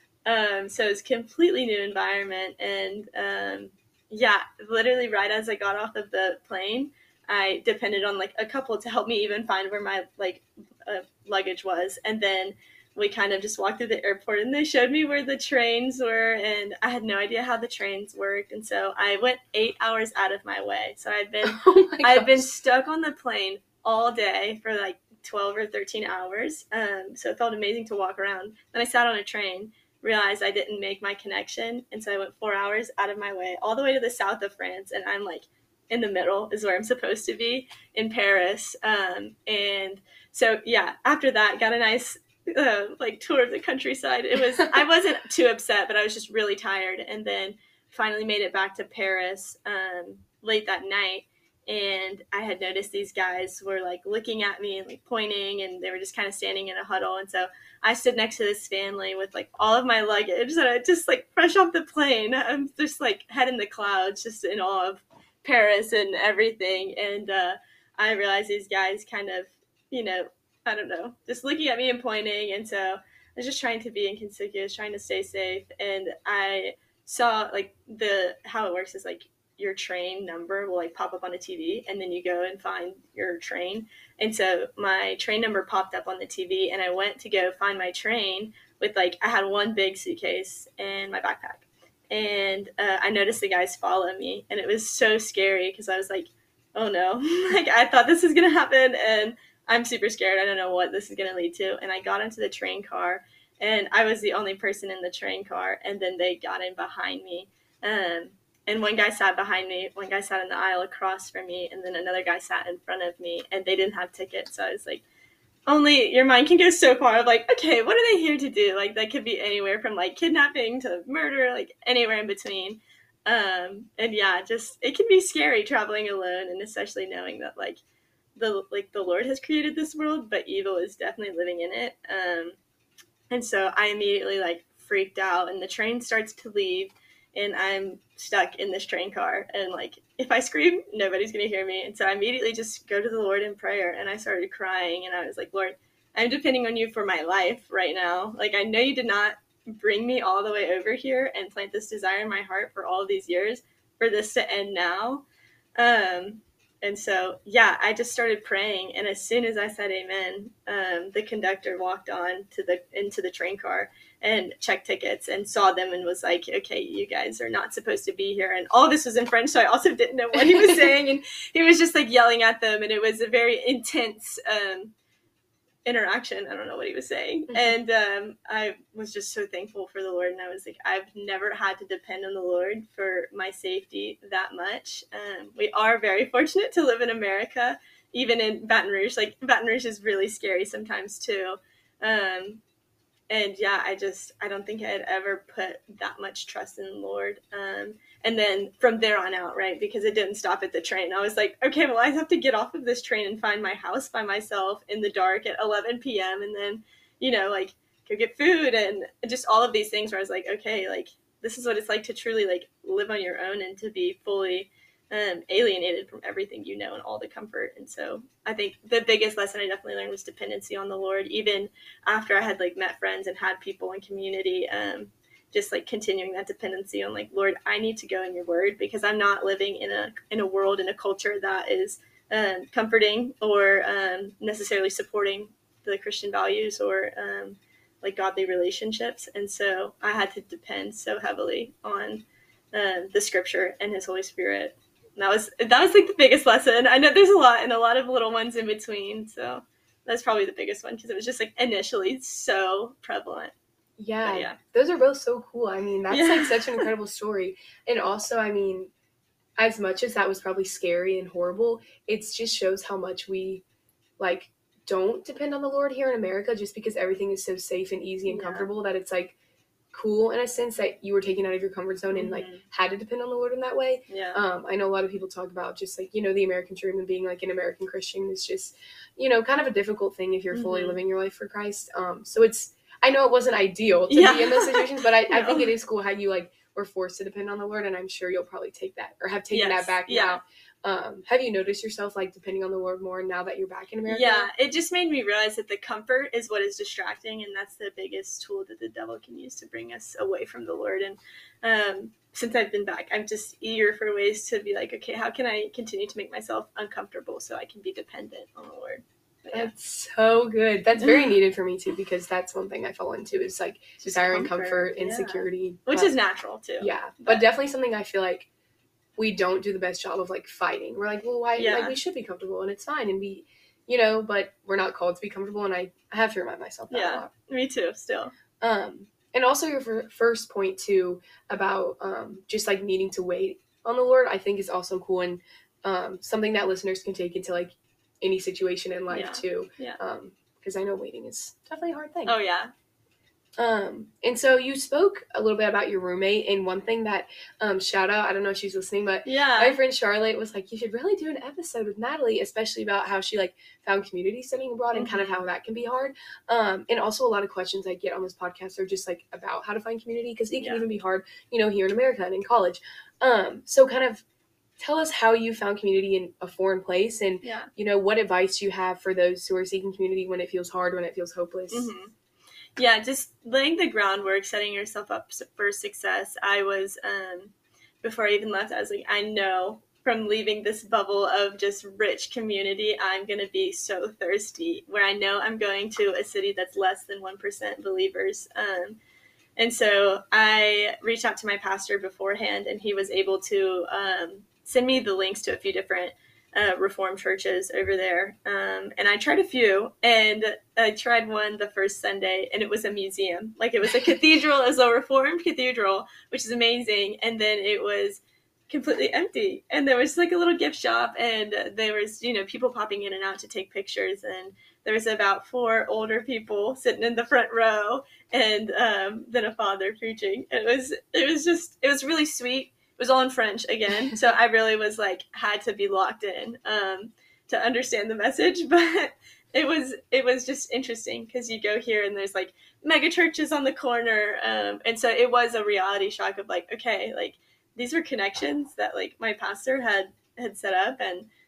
Um, so it's completely new environment, and um, yeah, literally right as I got off of the plane, I depended on like a couple to help me even find where my like uh, luggage was, and then we kind of just walked through the airport and they showed me where the trains were and I had no idea how the trains worked and so I went 8 hours out of my way. So I've been oh I'd been stuck on the plane all day for like 12 or 13 hours. Um, so it felt amazing to walk around. Then I sat on a train, realized I didn't make my connection, and so I went 4 hours out of my way all the way to the south of France and I'm like in the middle is where I'm supposed to be in Paris. Um, and so yeah, after that, got a nice uh, like tour of the countryside. It was I wasn't too upset, but I was just really tired. And then finally made it back to Paris um, late that night, and I had noticed these guys were like looking at me and like pointing, and they were just kind of standing in a huddle. And so I stood next to this family with like all of my luggage, and I just like fresh off the plane. I'm just like head in the clouds, just in awe of Paris and everything. And uh, I realized these guys kind of, you know, I don't know, just looking at me and pointing. And so I was just trying to be inconspicuous, trying to stay safe. And I saw like the how it works is like your train number will like pop up on a TV and then you go and find your train. And so my train number popped up on the TV and I went to go find my train with like I had one big suitcase and my backpack. And uh, I noticed the guys follow me and it was so scary because I was like, oh no, like I thought this was gonna happen and I'm super scared. I don't know what this is going to lead to. And I got into the train car, and I was the only person in the train car. And then they got in behind me. Um, and one guy sat behind me, one guy sat in the aisle across from me, and then another guy sat in front of me, and they didn't have tickets. So I was like, only your mind can go so far of like, okay, what are they here to do? Like that could be anywhere from like kidnapping to murder, like anywhere in between. Um, and yeah, just it can be scary traveling alone, and especially knowing that like the like the Lord has created this world, but evil is definitely living in it. Um, and so I immediately like freaked out, and the train starts to leave, and I'm stuck in this train car, and like if I scream, nobody's gonna hear me, and so I immediately just go to the Lord in prayer, and I started crying, and I was like, Lord, I'm depending on you for my life right now. Like I know you did not bring me all the way over here and plant this desire in my heart for all these years for this to end now. Um, and so, yeah, I just started praying, and as soon as I said Amen, um, the conductor walked on to the into the train car and checked tickets and saw them and was like, "Okay, you guys are not supposed to be here." And all this was in French, so I also didn't know what he was saying, and he was just like yelling at them, and it was a very intense. Um, interaction. I don't know what he was saying. Mm-hmm. And um, I was just so thankful for the Lord. And I was like, I've never had to depend on the Lord for my safety that much. Um, we are very fortunate to live in America, even in Baton Rouge. Like, Baton Rouge is really scary sometimes, too. Um, and yeah, I just, I don't think I had ever put that much trust in the Lord. Um, and then from there on out right because it didn't stop at the train i was like okay well i have to get off of this train and find my house by myself in the dark at 11 p.m and then you know like go get food and just all of these things where i was like okay like this is what it's like to truly like live on your own and to be fully um, alienated from everything you know and all the comfort. And so i think the biggest lesson i definitely learned was dependency on the lord even after i had like met friends and had people in community um, just like continuing that dependency on like lord i need to go in your word because i'm not living in a in a world in a culture that is um, comforting or um, necessarily supporting the christian values or um, like godly relationships. And so i had to depend so heavily on uh, the scripture and his holy spirit and that was that was like the biggest lesson i know there's a lot and a lot of little ones in between so that's probably the biggest one because it was just like initially so prevalent yeah, yeah, those are both so cool. I mean, that's yeah. like such an incredible story. And also, I mean, as much as that was probably scary and horrible, it just shows how much we like don't depend on the Lord here in America just because everything is so safe and easy and yeah. comfortable that it's like cool in a sense that you were taken out of your comfort zone and like mm-hmm. had to depend on the Lord in that way. Yeah. Um, I know a lot of people talk about just like, you know, the American dream and being like an American Christian is just, you know, kind of a difficult thing if you're fully mm-hmm. living your life for Christ. Um, so it's I know it wasn't ideal to yeah. be in those situations, but I, no. I think it is cool how you like were forced to depend on the Lord, and I'm sure you'll probably take that or have taken yes. that back yeah. now. Um, have you noticed yourself like depending on the Lord more now that you're back in America? Yeah, it just made me realize that the comfort is what is distracting, and that's the biggest tool that the devil can use to bring us away from the Lord. And um, since I've been back, I'm just eager for ways to be like, okay, how can I continue to make myself uncomfortable so I can be dependent on the Lord? But yeah. That's so good. That's very needed for me too because that's one thing I fall into is like desiring comfort, comfort insecurity, yeah. which but, is natural too. Yeah, but, but definitely something I feel like we don't do the best job of like fighting. We're like, well, why? Yeah. Like we should be comfortable and it's fine and we, you know, but we're not called to be comfortable. And I, I have to remind myself that yeah, a lot. Me too. Still. Um, and also your first point too about um just like needing to wait on the Lord, I think is also cool and um something that listeners can take into like any situation in life yeah. too. Yeah. Um, because I know waiting is definitely a hard thing. Oh yeah, um, and so you spoke a little bit about your roommate, and one thing that um, shout out, I don't know if she's listening, but yeah, my friend Charlotte was like, you should really do an episode with Natalie, especially about how she like found community studying abroad mm-hmm. and kind of mm-hmm. how that can be hard. Um, and also a lot of questions I get on this podcast are just like about how to find community because it can yeah. even be hard, you know, here in America and in college. Um, so kind of tell us how you found community in a foreign place and yeah. you know what advice you have for those who are seeking community when it feels hard when it feels hopeless mm-hmm yeah, just laying the groundwork, setting yourself up for success. I was um, before I even left. I was like, I know from leaving this bubble of just rich community, I'm gonna be so thirsty. Where I know I'm going to a city that's less than one percent believers. Um, and so I reached out to my pastor beforehand, and he was able to um, send me the links to a few different uh, Reformed churches over there. Um, and I tried a few, and I tried one the first Sunday, and it was a museum. Like it was a cathedral, as a Reformed cathedral, which is amazing. And then it was completely empty, and there was like a little gift shop, and there was you know people popping in and out to take pictures, and there was about four older people sitting in the front row, and um, then a father preaching. It was it was just it was really sweet it was all in French again. so I really was like had to be locked in um, to understand the message, but it was it was just interesting because you go here and there's like mega churches on the corner, um, and so it was a reality shock of like okay, like these were connections that like my pastor had had set up, and